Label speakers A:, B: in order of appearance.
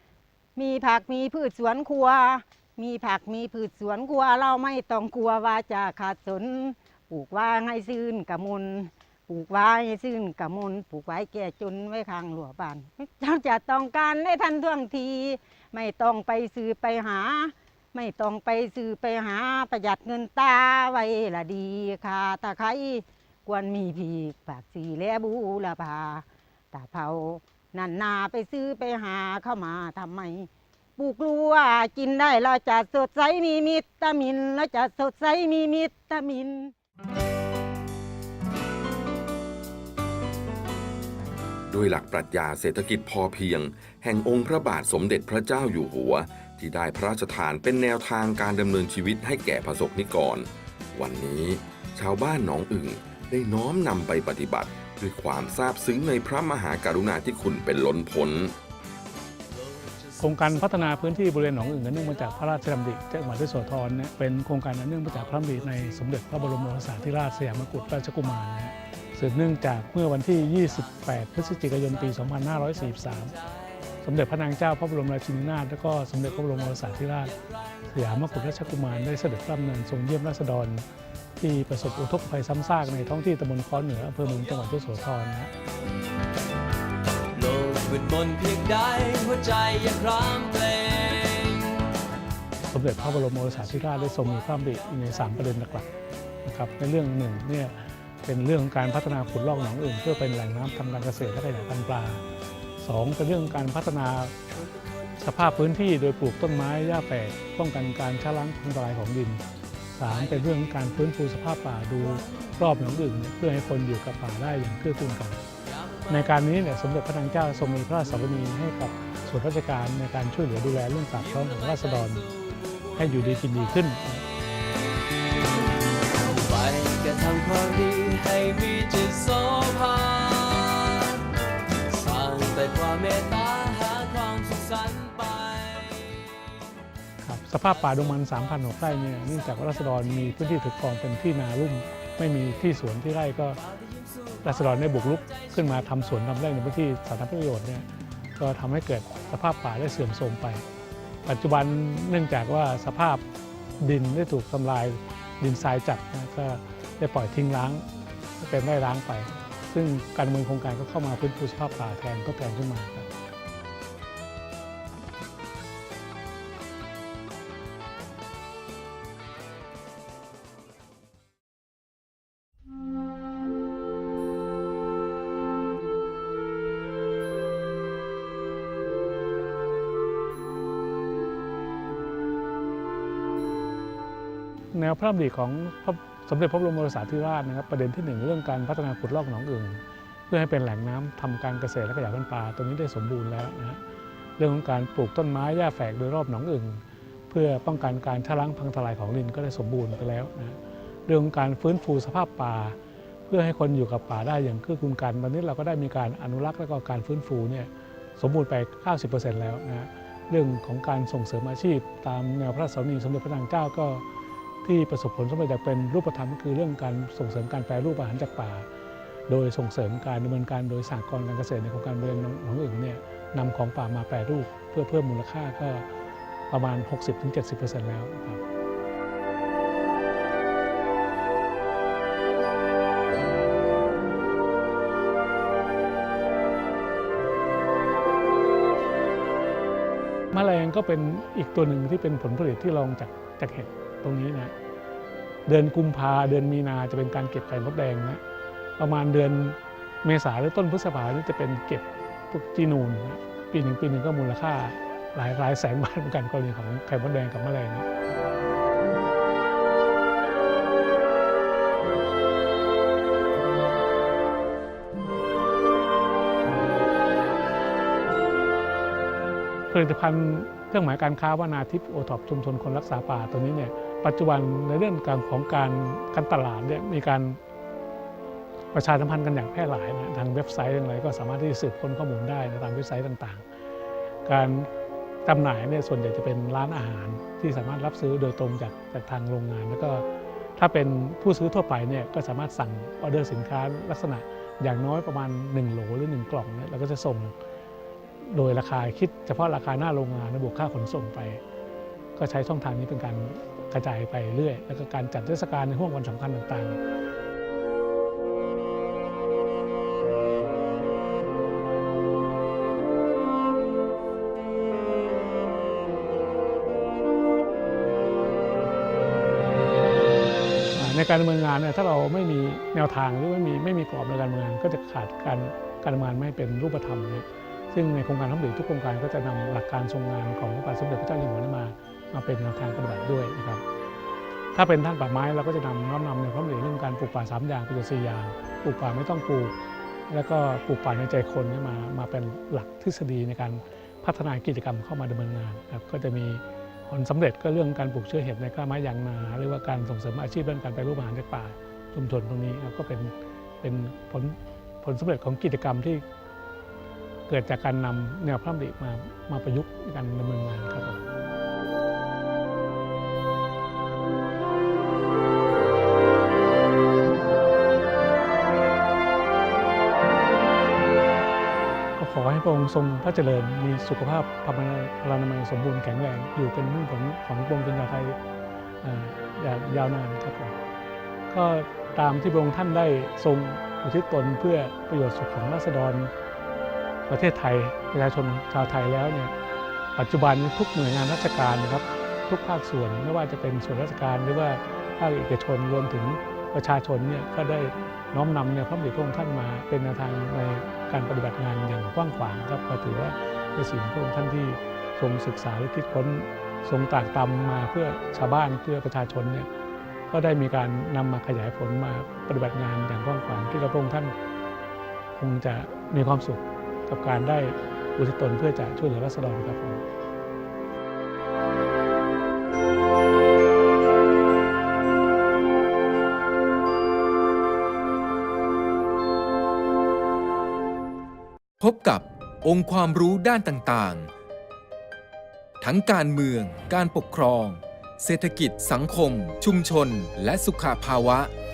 A: มีผักมีพืชสวนครัว มีผักมีพืชสวนครัว เราไม่ต้องกลัวว่าจะขาดสนปลูกว่าให้ซื่นกระมุนปลูกไว้ให้ซื่นกระมุนปลูกไว้แก่จนไว้ข้างหลัวบ้านเราจะต้องการให้ทันท่วงที ไม่ต้องไปซื้อไปหา ไม่ต้องไปซื้อไปหาประหยัดเงินตาไว้ละดีค่ะตะไครควรมีผีกปากสีและบูละพาตาเผา นันนาไปซื้อไปหาเข้ามาทำไมปลูกรู้ว่ากินได้เราจะสดใสมีวิตามินเราจะสดใสมีวิตามิน
B: ด้วยหลักปรัชญาเศรษฐกิจพอเพียง แห่งองค์พระบาทสมเด็จพระเจ้าอยู่หัว ที่ได้พระราชทานเป็นแนวทางการดำเนินชีวิตให้แก่ประสบนิกร วันนี้ ชาวบ้านหนองอึ่งได้น้อมนำไปปฏิบัติ ด้วยความซาบซึ้งในพระมหากรุณาธิคุณเป็นล้นพ้น
C: โครงการพัฒนาพื้นที่บริเวณหนองอึ่งอันเนื่องมาจากพระราชดำริจังหวัดยโสธรเนี่ยเป็นโครงการอันเนื่องมาจากพระดำริในสมเด็จพระบรมโอรสาธิราชสยามกุฎราชกุมารนะฮะสืบเนื่องจากเมื่อวันที่ 28 พฤศจิกายนปี 2543 สมเด็จพระนางเจ้าพระบรมราชินีนาถและก็สมเด็จพระบรมโอรสาธิราชสยามกุฎราชกุมารได้เสด็จพระดำเนินทรงเยี่ยมราษฎร ที่ประสบอุทกภัยซ้ำซากในท้องที่ตำบลค้อเหนืออำเภอเมืองจังหวัดยโสธรนะ
D: โลกมืดมนเพียงใดหัวใจยังครามเพลง
C: สมเด็จพระบรมโอรสาธิราชได้ทรงมีพระดำริใน3ประเด็นหลักๆนะครับในเรื่องหนึ่งเนี่ยเป็นเรื่องของการพัฒนาขุดลอกหนองอื่น เพื่อเป็นแหล่งน้ำทำการเกษตรและขยายพันธุ์ปลาสองเป็นเรื่องการพัฒนาสภาพพื้นที่โดยปลูกต้นไม้หญ้าแฝกป้องกันการช้าล้างทำลายของดิน สามเป็นเรื่องของการฟื้นฟูสภาพป่าดูรอบหนองอื่นเพื่อให้คนอยู่กับป่าได้อย่างเกื้อกูลกัน ในการนี้เนี่ยสมเด็จพระนางเจ้าทรงมีพระราชสวนีให้กับส่วนราชการในการช่วยเหลือดูแลเรื่องปากท้องของราษฎรให้อยู่ดีกินดีขึ้น
D: ไปกระทำความดีให้มีจิตโสภาสร้างแต่ความเมตตาหาความสุขสันต์
C: สภาพป่าดงมัน 3,006ไร่เนี่ยเนื่องจากว่าราษฎรมีพื้นที่ถือกองเป็นที่นาลุ่ม ไม่มีที่สวนที่ไร่ก็ราษฎรได้บุกรุกขึ้นมาทำสวนทำไร่ในพื้นที่สาธารณประโยชน์เนี่ยก็ทำให้เกิดสภาพป่าได้เสื่อมโทรมไป ปัจจุบันเนื่องจากว่าสภาพดินได้ถูกทำลายดินทรายจัดนะก็ได้ปล่อยทิ้งร้างเป็นไร่ร้างไป ซึ่งการดำเมืองโครงการก็เข้ามาฟื้นฟูสภาพป่าแทนก็แทนขึ้นมาครับ วพระดำริของสมเด็จพระบรมโอรสาธิราชนะครับ ประเด็นที่หนึ่งเรื่องการพัฒนาขุดลอกหนองอึ่งเพื่อให้เป็นแหล่งน้ำทำการเกษตรและขยายพันธุ์ปลาตรงนี้ได้สมบูรณ์แล้วนะเรื่องของการปลูกต้นไม้หญ้าแฝกโดยรอบหนองอึ่งเพื่อป้องกันการชะล้างพังทลายของดินก็ได้สมบูรณ์ไปแล้วนะเรื่องของการฟื้นฟูสภาพป่า เพื่อให้คนอยู่กับป่าได้อย่างเกื้อกูลกันตอนนี้เราก็ได้มีการอนุรักษ์และก็การฟื้นฟูเนี่ยสมบูรณ์ไป 90%แล้วนะเรื่องของการส่งเสริมอาชีพ ตามแนวพระราชสวนีสมเด็จพระนางเจ้าก็ ที่ประสบผลสำเร็จอย่างเป็นรูปธรรมก็คือเรื่องการส่งเสริมการแปรรูปอาหารจากป่า โดยส่งเสริมการดำเนินการโดยสหกรณ์การเกษตรในโครงการบริเวณหนองอึ่งเนี่ยนำของป่ามาแปรรูปเพื่อเพิ่มมูลค่าก็ประมาณ 60-70%แล้วครับแมลงก็เป็นอีกตัวหนึ่งที่เป็นผลผลิตที่รองจากจากเห็ด ตรงนี้นะเดือนกุมภาเดือนมีนาจะเป็นการเก็บไข่มดแดงนะประมาณเดือนเมษาหรือต้นพฤษภานี่จะเป็นเก็บพวกจีนูนนะปีหนึ่งปีหนึ่งก็มูลค่าหลายหลายแสนบาทเหมือนกันกรณีของไข่มดแดงกับแมลงนะผลิตภัณฑ์เครื่องหมายการค้าวนาทิพย์โอท็อปชุมชนคนรักษาป่าตัวนี้เนี่ย ปัจจุบันในเรื่องการของการการตลาดเนี่ยมีการประชาสัมพันธ์กันอย่างแพร่หลายนะทางเว็บไซต์อะไรก็สามารถที่จะสืบค้นข้อมูลได้นะตามเว็บไซต์ต่างๆ การจำหน่ายเนี่ยส่วนใหญ่จะเป็นร้านอาหารที่สามารถรับซื้อโดยตรงจากจากทางโรงงาน แล้วก็ถ้าเป็นผู้ซื้อทั่วไปเนี่ยก็สามารถสั่งออเดอร์สินค้าลักษณะอย่างน้อยประมาณ 1 โหลหรือ 1 กล่องเนี่ยเราก็จะส่งโดยราคาคิดเฉพาะราคาหน้าโรงงานและบวกค่าขนส่งไป ก็ใช้ช่องทางนี้เป็นการ กระจายไปเรื่อย แล้วก็การจัดเทศกาลในห่วงวันสำคัญต่างๆในการดำเนินงานเนี่ยถ้าเราไม่มีแนวทางหรือไม่มีไม่มีกรอบในการดำเนินงานก็จะขาดการการดำเนินงานไม่เป็นรูปธรรมนะซึ่งในโครงการทั้งหมดทุกโครงการก็จะนำหลักการทรงงานของพระบาทสมเด็จพระเจ้าอยู่หัวมา มาเป็นแนวทางปฏิบัติด้วยนะครับ ถ้าเป็นท่านป่าไม้เราก็จะนำน้อมนำในพระดำริเรื่องการปลูกป่าสามอย่างประโยชน์สี่อย่างปลูกป่าไม่ต้องปลูก แล้วก็ปลูกป่าในใจคนเนี่ยมามาเป็นหลักทฤษฎีในการพัฒนากิจกรรมเข้ามาดำเนินงานครับก็จะมีผลสำเร็จก็เรื่องการปลูกเชื้อเห็ดในกล้าไม้ยางนาหรือว่าการส่งเสริมอาชีพเรื่องการแปรูปอาหารในป่าชุมชนตรงนี้ครับก็เป็นเป็นผลผลสำเร็จของกิจกรรมที่เกิดจากการนำแนวพระดำริมามาประยุกต์ในการดำเนินงานครับผม อให้พระองค์ทรงพระเจริญมีสุขภาพพลานามัยสมบูรณ์แข็งแรงอยู่เป็นมุ่งผลของปวงชนชาวไทยอย่างยาวนานครับผมก็ตามที่พระองค์ท่านได้ทรงอุทิศตนเพื่อประโยชน์สุขของราษฎร ประเทศไทยประชาชนชาวไทยแล้วเนี่ยปัจจุบันทุกหน่วยงานราชการนะครับทุกภาคส่วนไม่ว่าจะเป็นส่วนราชการหรือว่าภาคเอกชนรวมถึงประชาชนเนี่ยก็ได้น้อมนำแนวพระดำริพระองค์ท่านมาเป็นแนวทางใน การปฏิบัติงานอย่างกว้างขวางครับก็ถือว่าเป็นสิ่งพระองค์ท่านที่ทรงศึกษาและคิดค้นทรงตากตำมาเพื่อชาวบ้านเพื่อประชาชนเนี่ยก็ได้มีการนำมาขยายผลมาปฏิบัติงานอย่างกว้างขวางที่พระองค์ท่านคงจะมีความสุขกับการได้อุทิศตนเพื่อจะช่วยเหลือรัษฎรครับผม
E: พบกับองค์ความรู้ด้านต่างๆ ทั้งการเมือง การปกครอง เศรษฐกิจสังคม ชุมชน และสุขภาวะ